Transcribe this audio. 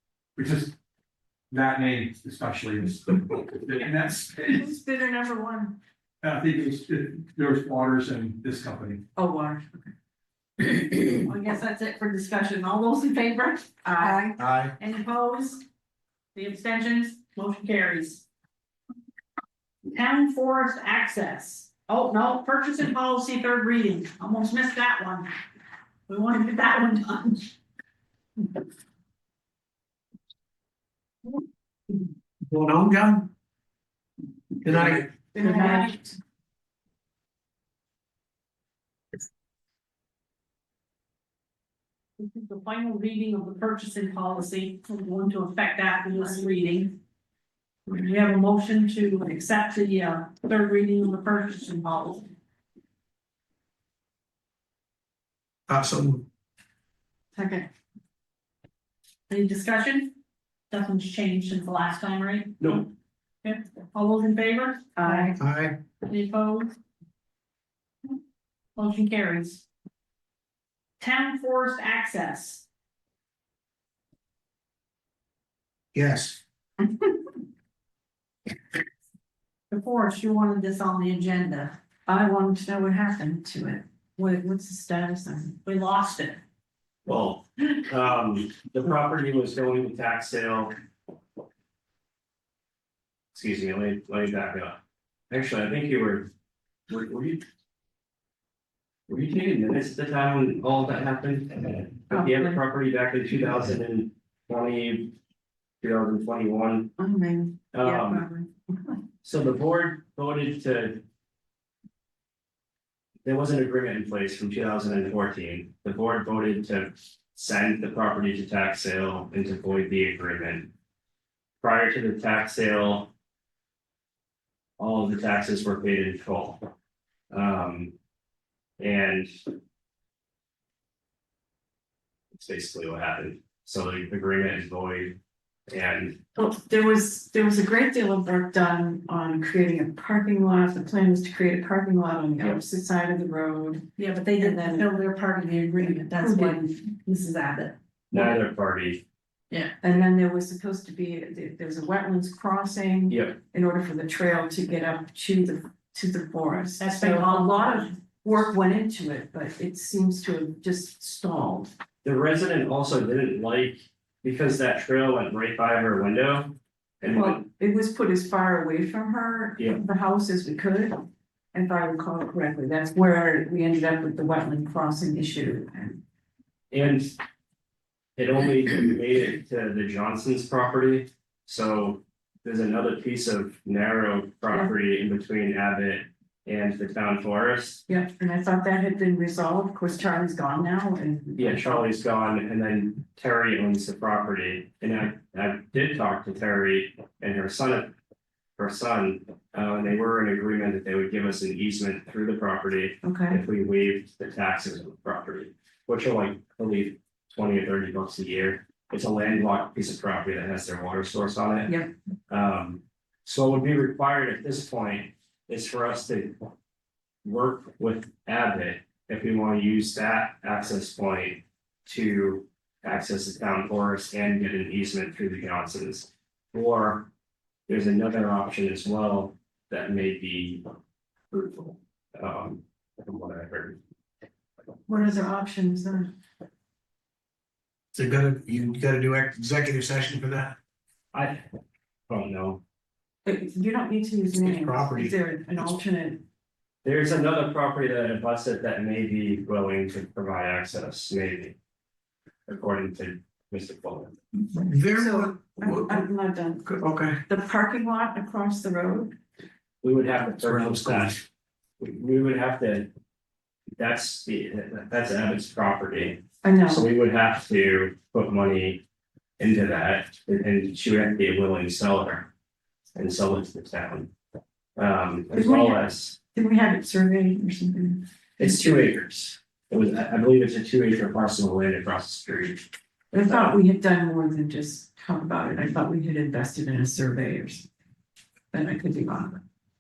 Because. That name especially is, and that's, Who's bidder number one? I think it's, there's Waters and this company. Oh, water. Aye. I guess that's it for discussion. All those in favor? Any opposed? The abstentions, motion carries. Town forest access. Oh, no, purchasing policy, third reading. Almost missed that one. We want to get that one done. Going on, John? Good night. Good night. This is the final reading of the purchasing policy, we're going to affect that in this reading. We have a motion to accept the uh third reading of the purchasing policy. Absolutely. Second. Any discussion? Nothing's changed since the last time, right? No. Okay, all those in favor? Aye. Aye. Any opposed? Motion carries. Town forest access. Yes. Before, she wanted this on the agenda. I wanted to know what happened to it. What, what's the status on it? We lost it. Well, um, the property was going to tax sale. Excuse me, let me, let me back up. Actually, I think you were, were, were you? Were you taking minutes at the time when all that happened? But the other property back in two thousand and twenty, two thousand twenty-one, I mean, yeah, um. probably. So the board voted to. There was an agreement in place from two thousand and fourteen. The board voted to send the property to tax sale and to void the agreement. Prior to the tax sale. All of the taxes were paid in full. Um. And. It's basically what happened. So the agreement is void. And Well, there was, there was a great deal of work done on creating a parking lot, the plan was to create a parking lot on the Yeah. opposite side of the road. Yeah, but they didn't fulfill their part of the agreement, that's Who why Mrs. Abbott. neither party, And then there was supposed to be, there there was a wetlands crossing. Yeah. In order for the trail to get up to the, to the forest, That's so been a all- lot of work went into it, but it seems to have just stalled. The resident also didn't like, because that trail went right by her window. And Well, it was put as far away from her, Yeah. the house as we could. If I recall correctly, that's where we ended up with the wetland crossing issue and. And it only made it to the Johnson's property, so there's another piece of narrow property in between Abbott and the town forest. Yeah, and I thought that had been resolved, of course, Charlie's gone now and. Yeah, Charlie's gone and then Terry owns the property and I, I did talk to Terry and her son. Her son, uh, and they were in agreement that they would give us an easement through the property. Okay, if we waived the taxes on the property, which are like, I believe, twenty or thirty bucks a year. It's a landlocked piece of property that has their water source on it. Yep. Um, so what would be required at this point is for us to work with Abbott if we want to use that access point to access the town forest and get an easement through the Johnsons. Or there's another option as well that may be fruitful. Um, from what I heard. what other options then? So you gotta, you gotta do ex- executive session for that. I don't know. But you don't need to use names, property. is there an alternate? There's another property that abuts it that may be willing to provide access, maybe. According to Mr. Fuller. There, So, uh, wa- I'm, I'm not done, okay. the parking lot across the road, We would have That's to where I purchase was going. that. We we would have to. That's the, that's Abbott's property, I know. so we would have to put money into that and- and she would have to be a willing seller. And sell it to the town. Um, as Is we- well as. Did we have it surveyed or something? It's two acres. It was, I I believe it's a two acre parcel of land across the street. I thought we had done more than just talk about it, I thought we had invested in a survey or something. But I could be wrong.